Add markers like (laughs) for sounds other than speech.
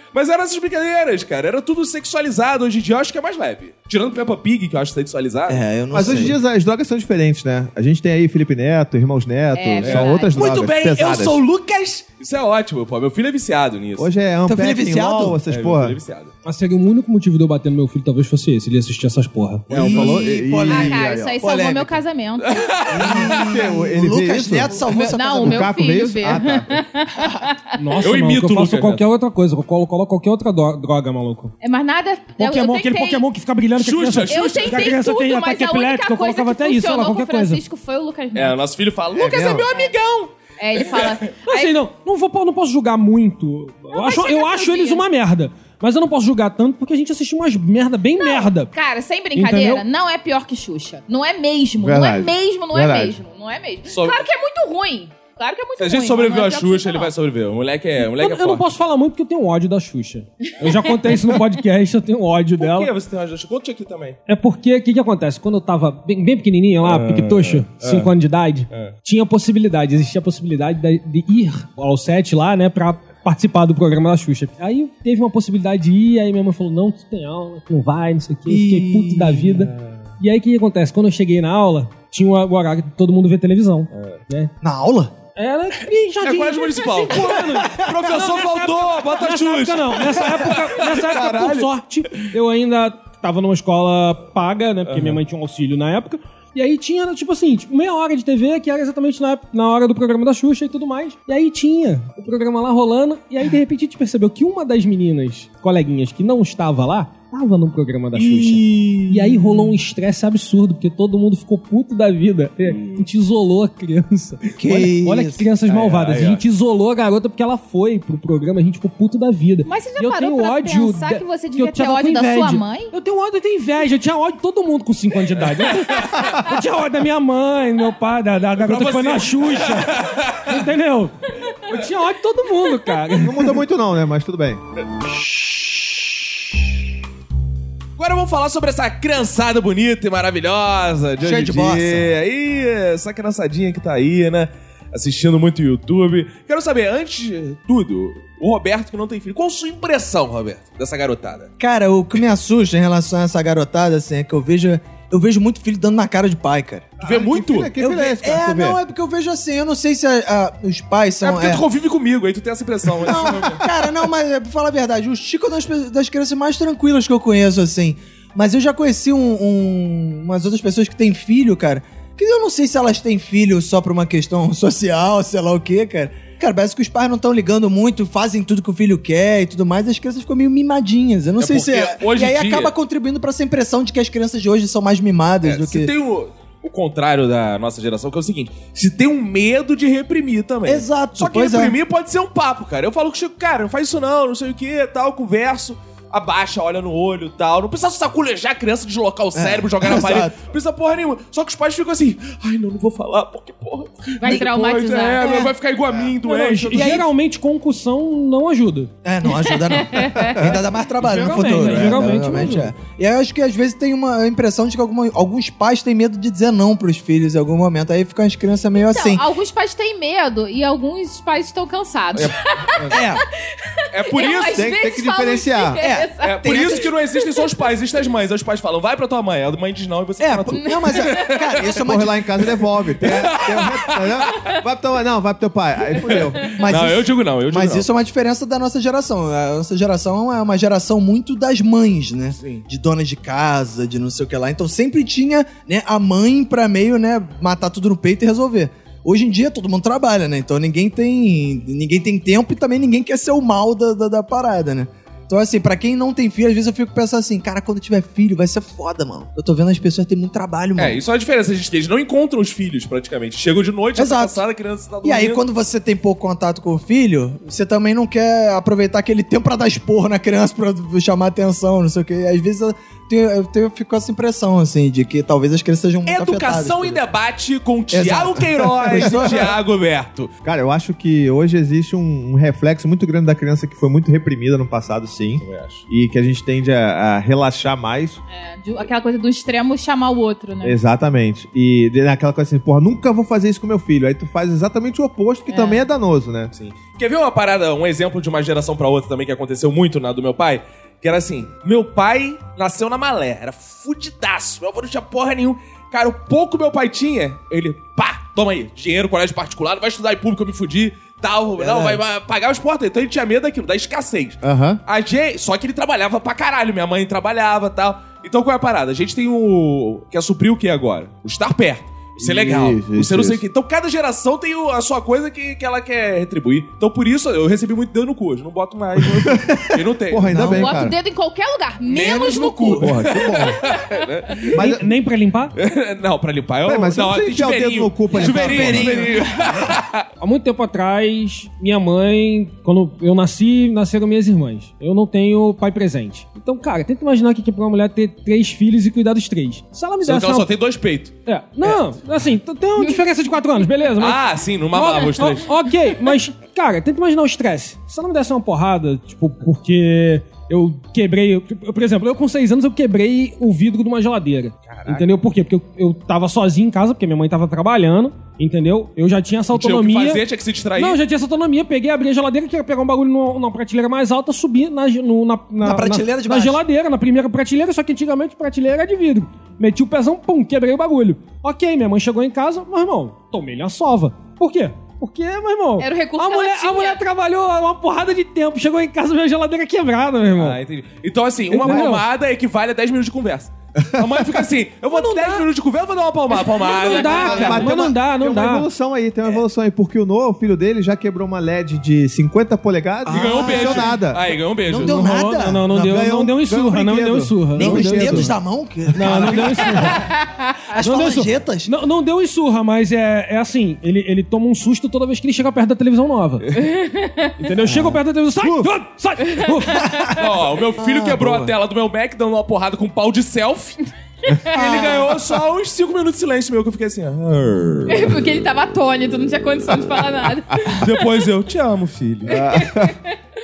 Mas eram essas brincadeiras, cara. Era tudo sexualizado. Hoje em dia eu acho que é mais leve. Tirando Peppa Pig, que eu acho sexualizado. é, eu não Mas sei. hoje em dia as drogas são diferentes, né? A gente tem aí Felipe Neto, Irmãos Neto, É, são verdade. outras drogas pesadas. Lucas. Isso é ótimo, pô. Meu filho é viciado nisso. Hoje é Teu filho é Ampec, viciado? LOL, essas é, meu porra. filho é viciado. Mas seria o único motivo de eu bater no meu filho, talvez fosse esse. Ele ia assistir essas porra. Não, É, falou... Ih, Ih, Ah, polêmica. aí, cara, ó. isso aí salvou Polêmica. meu casamento. Ele- O Ele vê Lucas isso? Neto salvou essa Não, casa o meu Caco vê filho isso? vê. Ah, tá. Nossa, Eu maluco, imito o eu faço Lucas qualquer outra coisa. Eu colo- coloco qualquer outra dro- droga, maluco. É, mas nada... eu- eu Pokémon, tentei- aquele Pokémon que fica brilhando. que a Xuxa, criança- Eu Xuxa, que a tentei criança tem tudo, mas ataque a única epiléptico, eu coisa colocava que até isso, sei lá, funcionou com o qualquer coisa. Francisco foi o Lucas É, o Neto. nosso filho fala, Lucas é, mesmo? meu amigão. É, ele (laughs) fala... Não, aí- Assim, não, não, vou, não posso julgar muito. eu vai acho, chegar eu seu acho eles dia. uma merda. Mas eu não posso julgar tanto porque a gente assistiu umas merda bem merda. Cara, sem brincadeira, Entendeu? não é pior que Xuxa. Não é mesmo, Verdade. não é mesmo, não Verdade. é mesmo, não é mesmo. Sobre- Claro que é muito ruim. Claro que é muito Se a ruim. gente sobreviveu a mas não é pior que Xuxa, ele vai sobreviver. O moleque é, o Eu, moleque é eu não forte. posso falar muito porque eu tenho ódio da Xuxa. Eu já (laughs) contei isso no podcast, eu tenho ódio dela. Por que você tem uma Xuxa? Conte aqui também. É porque, o que, que acontece? Quando eu tava bem, bem pequenininho lá, piquetoxo, 5 anos de idade, tinha possibilidade, existia a possibilidade da- de, ir ao set lá, né, pra participar do programa da Xuxa. Aí teve uma possibilidade de ir, aí minha mãe falou, não, tu tem aula, tu não vai, não sei o quê. Eu fiquei puto da vida. E aí, o que, que acontece? Quando eu cheguei na aula, tinha o horário de todo mundo ver televisão, né? Na aula? Era em jardim, É colégio municipal. cinco anos. (laughs) Professor faltou, bota a Nessa época Xuxa. não, nessa época, nessa época por Caralho. sorte, eu ainda Ah, tava numa escola paga, né? Porque minha mãe tinha um auxílio na época. E aí tinha, tipo assim, tipo, meia hora de TV, que era exatamente na, ép- na hora do programa da Xuxa e tudo mais. E aí tinha o programa lá rolando, e aí de repente a gente percebeu que uma das meninas, coleguinhas, que não estava lá, tava no programa da Xuxa. E aí rolou um estresse absurdo, porque todo mundo ficou puto da vida. É, A gente isolou a criança. Que olha, olha que isso. crianças malvadas. ai, a ai. gente isolou a garota porque ela foi pro programa, a gente ficou puto da vida. Mas você já E eu parou tenho pra ódio pensar da- que você eu devia ter tava com ódio da inveja. sua mãe? Eu tenho ódio, eu tenho inveja. Eu tinha ódio de todo mundo com 5 anos de idade. Eu, tenho- eu tinha ódio da minha mãe, do meu pai, da, da garota que foi você. na Xuxa. Entendeu? Eu tinha ódio de todo mundo, cara. Não muda muito não, né? Mas tudo bem. Agora vamos falar sobre essa criançada bonita e maravilhosa de Cheia hoje em de dia. bossa. Ih, essa criançadinha que tá aí, né? assistindo muito YouTube. Quero saber, antes de tudo, o Roberto que não tem filho, qual a sua impressão, Roberto, dessa garotada? Cara, o que me assusta em relação a essa garotada, assim, é que eu vejo. Eu vejo muito filho dando na cara de pai, cara. Tu vê muito? filho é- que Eu filho é ve- esse, cara, que É, tu vê? não, é porque eu vejo assim, eu não sei se a- a- os pais são. é porque é. tu convive comigo, aí tu tem essa impressão. né? mas- Não, cara, não, mas é, pra falar a verdade, o Chico é uma das, pe- das crianças mais tranquilas que eu conheço, assim. Mas eu já conheci um- um- umas outras pessoas que têm filho, cara. Que eu não sei se elas têm filho só por uma questão social, sei lá o quê, cara. Cara, parece que os pais não estão ligando muito, fazem tudo que o filho quer e tudo mais, as crianças ficam meio mimadinhas. Eu não É sei se é. porque hoje e aí em dia- acaba contribuindo pra essa impressão de que as crianças de hoje são mais mimadas É, do se que. tem o, o contrário da nossa geração, que é o seguinte: se tem um medo de reprimir também. Exato, Só que pois é. reprimir pode ser um papo, cara. Eu falo com o Chico, cara, não faz isso não, não sei o que, tal, converso. Abaixa, olha no olho e tal. Não precisa saculejar a criança, deslocar o cérebro, (laughs) jogar na É, exato. parede. Não precisa porra nenhuma. Só que os pais ficam assim, ai, não, não vou falar, porque porra. Vai traumatizar. É, vai ficar igual a mim, Não, não, doente. E aí, geralmente, concussão não ajuda. É, não ajuda (laughs) não. (laughs) Ainda dá mais trabalho no Geralmente, futuro. né? é, Geralmente geralmente não é. E aí eu acho que às vezes tem uma impressão de que alguma- alguns pais têm medo de dizer não pros filhos em algum momento. Aí ficam as crianças meio Então, assim. alguns pais têm medo e alguns pais estão cansados. É, é por Eu, isso. às tem- tem vezes, que falo assim, diferenciar. isso. É, É por isso que não existem só os pais, existem as mães. Aí Os pais falam, vai pra tua mãe. A mãe diz não e você é. fala pô- tudo. Não, mas, (laughs) é, cara, isso é uma. Corre lá em casa e devolve. Tem- tem um reto- entendeu? (laughs) vai pro teu, não, vai pro teu pai. Aí (laughs) fudeu. Mas não, isso- eu digo não, eu digo Mas não. isso é uma diferença da nossa geração. A nossa geração é uma geração muito das mães, né? Sim. De donas de casa, de não sei o que lá. Então sempre tinha né, a mãe pra meio, né, matar tudo no peito e resolver. Hoje em dia todo mundo trabalha, né? Então ninguém tem. ninguém tem tempo e também ninguém quer ser o mal da, da, da parada, né? Então, assim, pra quem não tem filho, às vezes eu fico pensando assim, cara, quando eu tiver filho, vai ser foda, mano. Eu tô vendo as pessoas têm muito trabalho, mano. É, isso é a diferença. Eles- Eles não encontram os filhos, praticamente. Chegam de noite, já tá Exato. cansada, a criança tá dormindo. E aí, quando você tem pouco contato com o filho, você também não quer aproveitar aquele tempo pra dar esporro na criança, pra chamar atenção, não sei o quê. E Às vezes eu, tenho, eu, tenho, eu fico com essa impressão, assim, de que talvez as crianças sejam muito Educação afetadas. e debate com Exato. Tiago Queiroz e (laughs) Gostou? Tiago Berto. Cara, eu acho que hoje existe um, um reflexo muito grande da criança que foi muito reprimida no passado, sim. E que a gente tende a, a relaxar mais. É, de- aquela coisa do extremo chamar o outro, né? Exatamente. E de- naquela coisa assim, porra, nunca vou fazer isso com meu filho. Aí tu faz exatamente o oposto, que também é danoso, né? Sim. Quer ver uma parada, um exemplo de uma geração pra outra também que aconteceu muito na do meu pai? Que era assim: meu pai nasceu na malé, era fudidaço, meu avô não tinha porra nenhuma. Cara, o pouco meu pai tinha, ele, pá, toma aí, dinheiro, colégio particular, não vai estudar em público, eu me fudi, tal, não, vai, vai pagar os portas. Então ele tinha medo daquilo, da escassez. Aham. A gente, só que ele trabalhava pra caralho, minha mãe trabalhava e tal. Então qual é a parada? A gente tem o. Quer suprir o que agora? O estar perto. Isso é legal. Isso, Você isso, não sei o isso. quê. Então cada geração tem o- a sua coisa que, que ela quer retribuir. Então por isso eu recebi muito dedo no cu. Eu não boto mais. (laughs) Eu, eu não tenho. Porra, ainda Não. bem, Bota cara. o dedo em qualquer lugar, menos, Menos no, no cu. Porra, que (laughs) bom. Mas, Nem, nem pra limpar? Né? não, pra limpar eu. Peraí, mas não, você não é enfia o dedo chuveirinho. no cu pra limpar, Chuveirinho, porra. chuveirinho. (laughs) Há muito tempo atrás, minha mãe, quando eu nasci, nasceram minhas irmãs. Eu não tenho pai presente. Então, cara, tenta imaginar que é pra uma mulher ter três filhos e cuidar dos três. Se ela me Só desse que ela uma... só tem dois peitos. É. Não, assim, t- tem uma diferença de quatro anos, beleza, mas... Ah, sim, não mamava O- os três. o- ok, mas, cara, tenta imaginar o estresse. Se ela me desse uma porrada, tipo, porque eu quebrei. tipo, eu- por exemplo, eu com seis anos eu quebrei o vidro de uma geladeira. Entendeu? Por quê? Porque eu, eu tava sozinho em casa, porque minha mãe tava trabalhando, entendeu? Eu já tinha essa Tinha o que autonomia. fazer, tinha que se distrair. Não, eu já tinha essa autonomia. Peguei, abri a geladeira, queria pegar um bagulho no- numa prateleira mais alta, subi na, ge- no- na, Na prateleira de na baixo. geladeira, na primeira prateleira, só que antigamente prateleira era de vidro. Meti o pezão, pum, quebrei o bagulho. Ok, minha mãe chegou em casa, meu irmão, tomei-lhe a sova. Por quê? Porque, meu irmão. Era o recurso a que ela mulher, tinha. A mulher trabalhou uma porrada de tempo, chegou em casa, minha geladeira quebrada, meu irmão. Ah, entendi. Então, assim, uma Entendeu? palmada equivale a 10 minutos de conversa. A mãe fica assim: eu vou 10 minutos de conversa, vou dar uma palmada. palmada Não dá, cara, é tem mas não dá, tem não uma dá. É. evolução aí, tem uma evolução aí. Porque o Noah, o filho dele, já quebrou uma LED de 50 polegadas E ganhou um não beijo. deu nada. Aí, ganhou um beijo. Não deu Ah, Não rolou, nada. Não, não, não, Não, deu, ganhou- um não deu um ganhou surra, não brinquedo. deu surra. Nem não os deu dedos surra. da mão? Que... Não, não deu surra. (laughs) As Não deu isso. falangetas? Não, não deu insurra, mas é, é assim, ele, ele toma um susto toda vez que ele chega perto da televisão nova. (laughs) Entendeu? Chega perto da televisão, sai! ah, Sai! Uh. Ó, o meu filho quebrou a tela do meu Mac dando uma porrada com um pau (laughs) de selfie. Ah. Ele ganhou só uns 5 minutos de silêncio meu, que eu fiquei assim. ah. (laughs) (laughs) Porque ele tava atônito, não tinha condição de falar nada. Depois eu te amo, filho. É